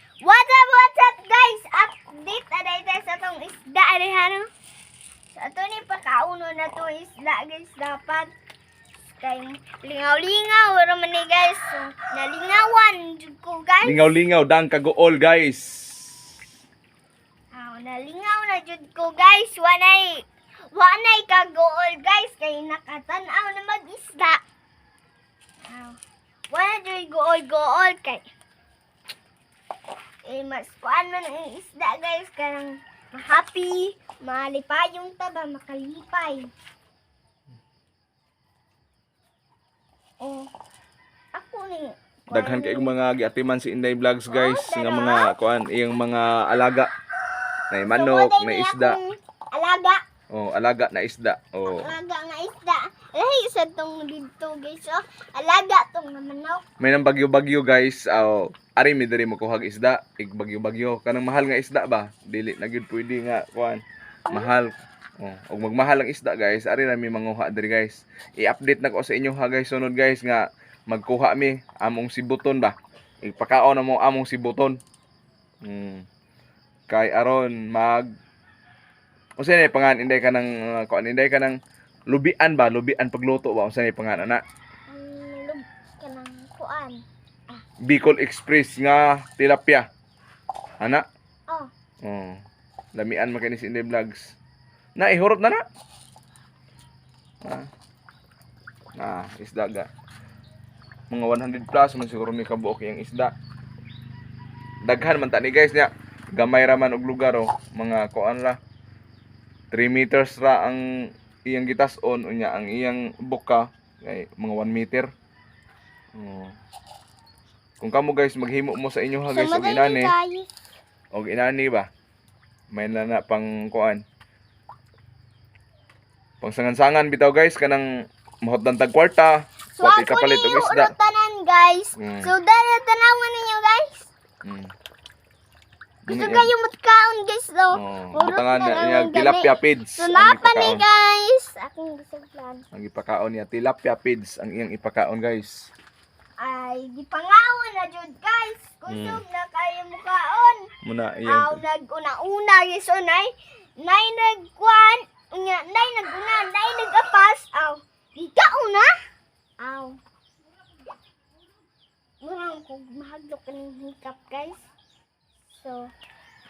What's up, what's up, guys? Update na dahil sa itong isda. Arihano? Sa ito ni pakauno na to isda, guys. Dapat kay lingaw-lingaw. Pero man ni guys. So, nalingawan ko, guys. Lingaw-lingaw, dang kagool, guys. Aw, nalingaw na jud ko, guys. Wanay wanay kagool, guys. Kay nakatanaw na mag-isda. Jud gool-gool kay eh mas kuan man ang isda, guys. Kanang happy, malipay yung taba, makalipay. Oh, ako ni Daghan kay mga giatiman si Inday Vlogs, guys. Oh, nga mga kuan, iyang mga alaga. Na manok, na isda. Alaga. Oh, alaga na isda. Oh. Alaga nga isda. Lahi sa tong dito guys. Oh. Alaga tong manok. May nang bagyo-bagyo, guys. Oh, ari mi diri mo kuhag isda. Ig bagyo-bagyo. Kanang mahal nga isda ba? Dili na gyud pwede nga kuan. Mahal. Oh, ug magmahal ang isda, guys. Ari na mi manguha diri, guys. I-update na ko sa inyo ha, guys. Sunod, guys, nga magkuha mi among sibuton ba. Ipakaon na mo among sibuton. Hmm. Kay aron mag Unsa ni pangan inday ka ng uh, kuan inday ka ng lubian ba? Lubian pagluto ba? Unsa ni lub ka ng kuan. Bicol Express nga tilapia. Ana? Oh. Oh. Lamian man kani si Inday Vlogs. Na ihurot na na. Ah. Ah, isda ga. Mga 100 plus man siguro ni kabuok yung isda. Daghan man ta ni guys niya. Gamay ra man og lugar oh. Mga kuan ra. 3 meters ra ang iyang gitas-on unya ang iyang buka kay mga 1 meter. Oh. Kung kamo guys maghimo mo sa inyo ha guys og inani. guys. Og inani ba? May na na pang kuan. Pang sangan-sangan bitaw guys kanang mahot ng tag kwarta. So Pati kapalit og isda. tanan guys. Mm. So dara tanawan ninyo guys. Mm. Gusto kayo matkaon guys do. Oh, Urot butangan na niya tilapia pids. So napa ni ipakaon. Guys. Akong gusto plan. Ang ipakaon niya tilapia pids ang iyang ipakaon guys. Ay, di pangaon na jud guys. Kusog Mm. na kayo mukaon. Muna Aw iyang nag-una-una guys so nay nay nagkuan nya nay naguna nay nagapas aw di ka una aw Murang ko mahadlok kaning hikap guys. So